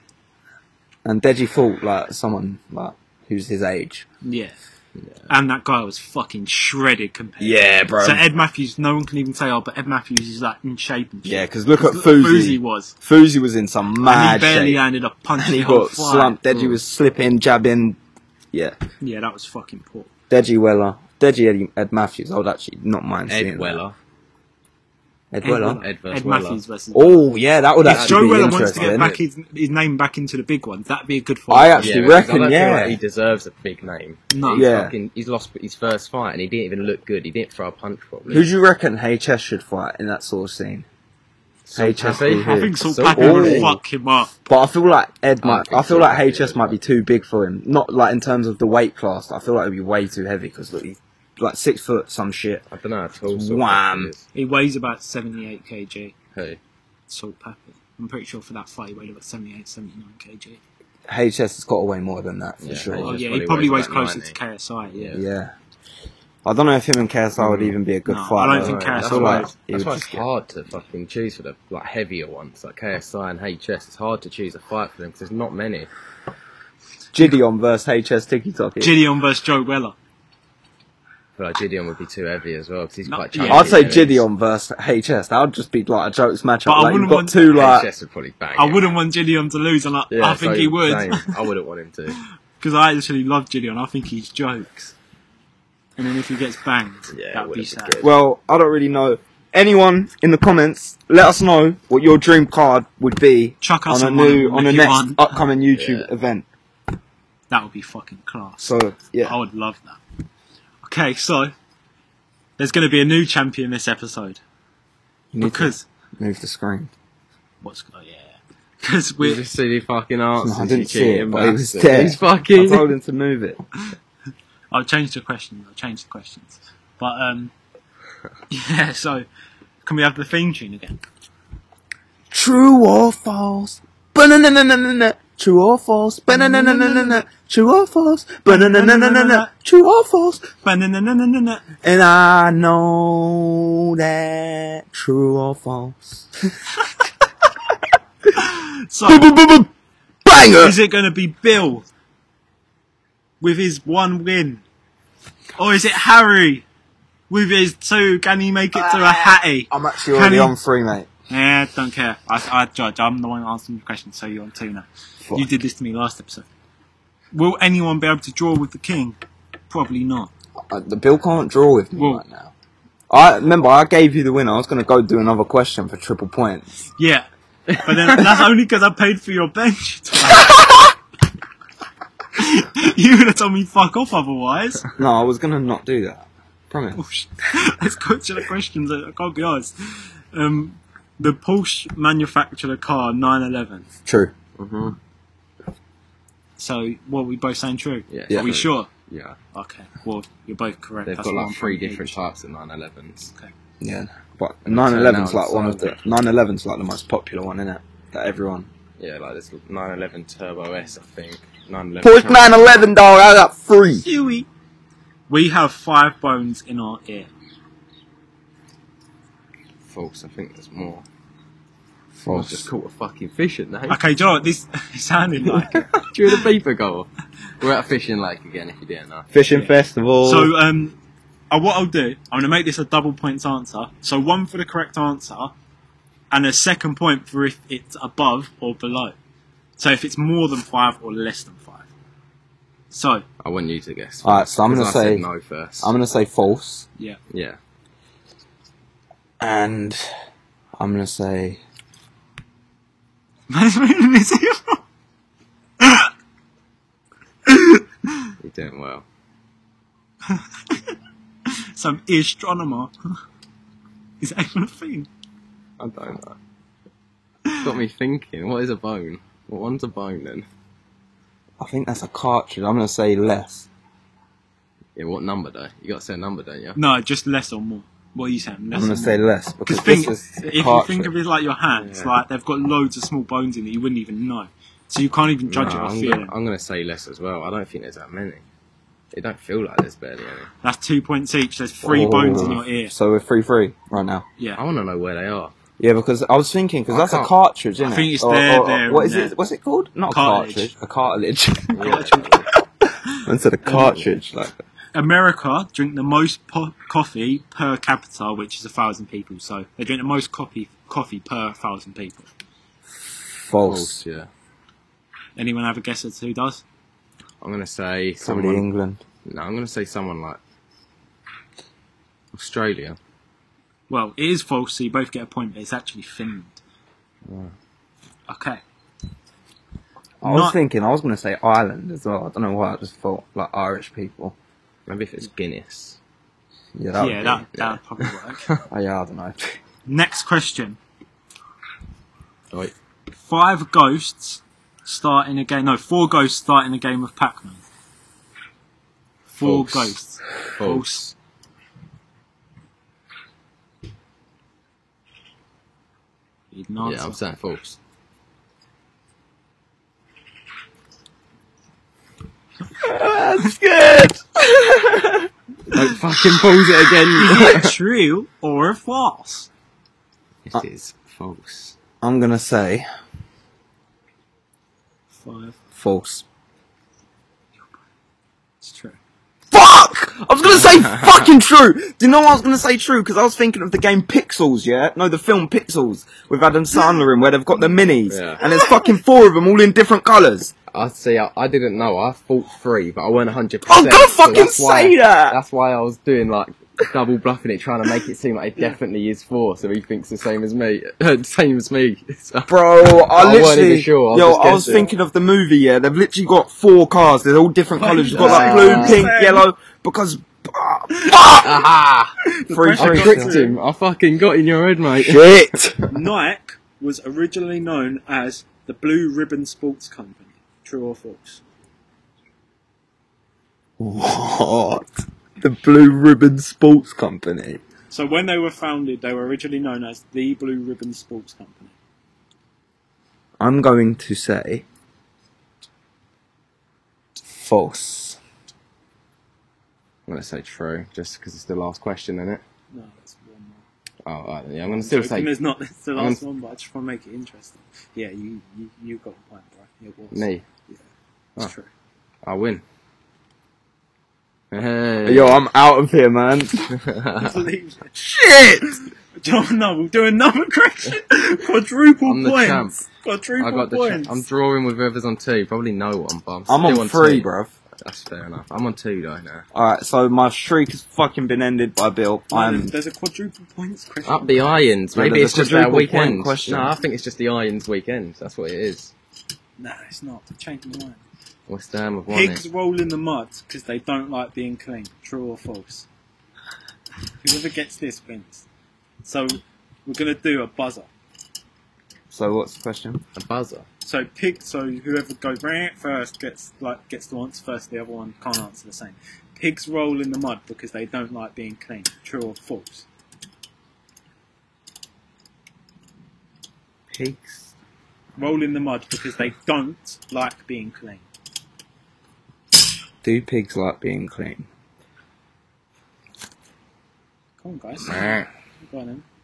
and Deji fought like someone like who's his age. Yeah. And that guy was fucking shredded compared. to Yeah, bro. So Ed Matthews, no one can even say, oh, but Ed Matthews is like in shape and shit. yeah, because look at Look at Fuzi. Fousey was. Fuzi was in some And he mad barely shape. landed a punch. And he the whole got fight. slumped. Deji was slipping, jabbing. Yeah, Yeah, that was fucking poor. Deji Weller, Deji Ed, Ed Matthews. I would actually not mind seeing Ed that. Weller. Ed Weller. Ed versus Ed Weller. Matthews versus. Oh yeah, that would if actually Joe be Weller wants to interesting. get innit? back his, his name back into the big ones, that'd be a good I fight. actually Yeah, because I reckon, don't feel yeah. like he deserves a big name. No. He's Yeah. fucking- he's lost his first fight and he didn't even look good. He didn't throw a punch properly. Who do you reckon HS should fight in that sort of scene? So HS Pappy? who? I think Salt So- Pappy Ooh. would fuck him up. But I feel like Ed I might. think I feel so, like yeah. HS might be too big for him. Not like in terms of the weight class. I feel like it'd be way too heavy because look, he's like six foot some shit. I don't know. how tall Salt Wham. Pappy is. He weighs about 78 kg, Who? Salt Pappy. I'm pretty sure for that fight he weighed about 78, 79 kg. HS has got to weigh more than that for Yeah, sure. Oh, just yeah, probably he probably weighs weighs about closer 90. to KSI, yeah. Yeah. Yeah. I don't know if him and KSI would even be a good Mm. No, I fight. don't though. think I KSI feel would. like he That's would why it's just get- hard to fucking choose for the like heavier ones, like KSI and HS. It's hard to choose a fight for them because there's not many. Gideon versus HS Tiki Toki. Gideon versus Joe Weller. But like Gideon would be too heavy as well because he's No, quite yeah. chunky. I'd say and he's- Gideon versus HS. That would just be like a jokes matchup. But I like you've wouldn't got want- two like HS would probably bang. I him. wouldn't want Gideon to lose, and I, Yeah, I think so- he would. same. I wouldn't want him to. Because I actually love Gideon. I think he's jokes. And then if he gets banged, Yeah, it that'd wouldn't be be sad. good. Well, I don't really know. Anyone in the comments, let us know what your dream card would be Chuck us on a a one, new we'll on make a you next one. upcoming YouTube Yeah. event. That would be fucking class. So I yeah, would love that. Okay, so there's going to be a new champion this episode need to- because move the screen. what's oh yeah because We we just see the fucking answers. No, I you didn't see cheating it, but it was bastard. there. He's I fucking. told him to move it. I'll change the question. I'll change the questions. But um, yeah. So can we have the theme tune again? True or false? Ba-na-na-na-na-na. True or false? Ba-na-na-na-na-na. True or false? Ba-na-na-na-na-na. True or false? Ba-na-na-na-na-na-na. And I know that true or false. So Banger. is it going to be Bill with his one win, or is it Harry with his two? Can he make it to a Hattie? I'm actually Can already you- on three, mate. Eh, don't care. I, I judge. I'm the one answering the question, so you're on two now. You did this to me last episode. Will anyone be able to draw with the king? Probably not. Uh, the Bill can't draw with me Well- right now. I remember I gave you the win. I was going to go do another question for triple points. Yeah. But then that's only because I paid for your bench. you would have told me fuck off otherwise. No, I was going to not do that. Promise. Oh, sh- Let's go to the questions. I can't be honest. Um, the Porsche manufactured a car 911. True. So, what are we both saying true? Yeah, Are we true. sure? Yeah, Okay. Well, you're both correct. they've That's got one like three point each. different types of 911s. Yeah. But turn 9/11's now like one of the inside. 9/11's like the most popular one, isn't it? That everyone. Yeah, like this 911 Turbo S, I think. 911 Porsche Turbo. 911, dog. I got three. Huey. We have five bones in our ear. False, I think there's more. I False. just caught a fucking fish at night. Okay, do you know what? This sounded like Do you hear the beeper go off? We're at a fishing lake again if you didn't know. Fishing festival. So, um, uh, what I'll do, I'm going to make this a double points answer. So, one for the correct answer, and a second point for if it's above or below. So, if it's more than five or less than five. So, I want you to guess. Alright, so I'm gonna first, 'cause I say- said no first. I'm gonna say false, yeah. Yeah. and I'm gonna say You're doing well. Some astronomer. Is that even a thing? I don't know. It's got me thinking. What is a bone? What one's a bone then? I think that's a cartridge. I'm gonna say less. Yeah, what number though? You got to say a number, don't you? No, just less or more. What are you saying? Less I'm gonna or say more? less because Because think, this is a if you cartridge. think of it like your hands, Yeah. like they've got loads of small bones in that you wouldn't even know. So you can't even judge it No, by I'm, feeling. gonna, I'm gonna say less as well. I don't think there's that many. It don't feel like there's barely any. That's two points each. There's Oh. three bones in your ear. So we're three three right now. I Yeah. want to know where they are. Yeah, because I was thinking because I that's a can't- cartridge, isn't I it? think it's there, there, What and is there. it? What's it called? Not Cartilage. a cartilage. A cartilage. Yeah. I said a cartridge. Like America drink the most po- coffee per capita, which is a thousand people. So they drink the most coffee coffee per thousand people. false. yeah. Anyone have a guess as to who does? I'm gonna say Probably someone. England. No, I'm gonna say someone like Australia. Well, it is false, so you both get a point, but it's actually Finland. Okay. I was Not- thinking I was gonna say Ireland as well. I don't know why. I just thought like Irish people. Maybe if it's Guinness. Yeah, that yeah, would that be- that would probably work. Oh, yeah, I don't know. Next question. Right. Five ghosts starting a game. No, four ghosts starting a game of Pac-Man. Four False. ghosts. False. You didn't answer. Yeah, I'm saying false. That's good. Don't fucking pause it again. True or false? it is false. I'm gonna say Five. false. It's true. Fuck! I was gonna say fucking true. Do you know what I was gonna say true? Because I was thinking of the game Pixels, yeah? No, the film Pixels with Adam Sandler in where they've got the minis Yeah. and there's fucking four of them all in different colours. I see. I, I didn't know. I thought three, but I weren't hundred Oh, percent. don't fucking say that! That's why I was doing like double bluffing it, trying to make it seem like it definitely is four, so he thinks the same as me. same as me. So- Bro, I, I literally, wasn't even sure, I was yo, just I was guessing. thinking of the movie. Yeah, they've literally got four cars. They're all different colours. You've got like blue, pink, Same. yellow. Because ah, Aha! three, pressure I three, cooker. still. tricked him. I fucking got in your head, mate. Shit. Nike was originally known as the Blue Ribbon Sports Company. True or false? what? The Blue Ribbon Sports Company. So when they were founded, they were originally known as the Blue Ribbon Sports Company. I'm going to say false. I'm gonna say true, just because it's the last question, isn't it? No, that's one more. Oh, alright, yeah, I'm gonna still Joking, say there's not it's the I'm- last one, but I just want to make it interesting. Yeah, you you, you got a point, bro. It was. me. It's Oh. true. I win. Hey. Yo, I'm out of here, man. Believe it. Shit! John, no, we'll do another correction. Quadruple I'm the points. champ. Quadruple I got the. points. Ch- I'm drawing with whoever's on two. Probably no one, but I'm, I'm still on three, two. bruv. That's fair enough. I'm on two though now. Alright, so my streak has fucking been ended by Bill. Um, I'm. there's, there's a quadruple points question. Up the irons. Yeah, Maybe there's it's a just our quadruple point weekend. question. No, I think it's just the irons weekend. That's what it is. No, it's not. Change my mind. West Ham have won Pigs it. roll in the mud because they don't like being clean. True or false? Whoever gets this wins. So we're gonna do a buzzer. So what's the question? A buzzer. So pig. So whoever goes rant first gets like gets to answer first. The other one can't answer the same. Pigs roll in the mud because they don't like being clean. True or false? Pigs. Roll in the mud because they don't like being clean. Do pigs like being clean? Come on, guys. Meh. Go on, then.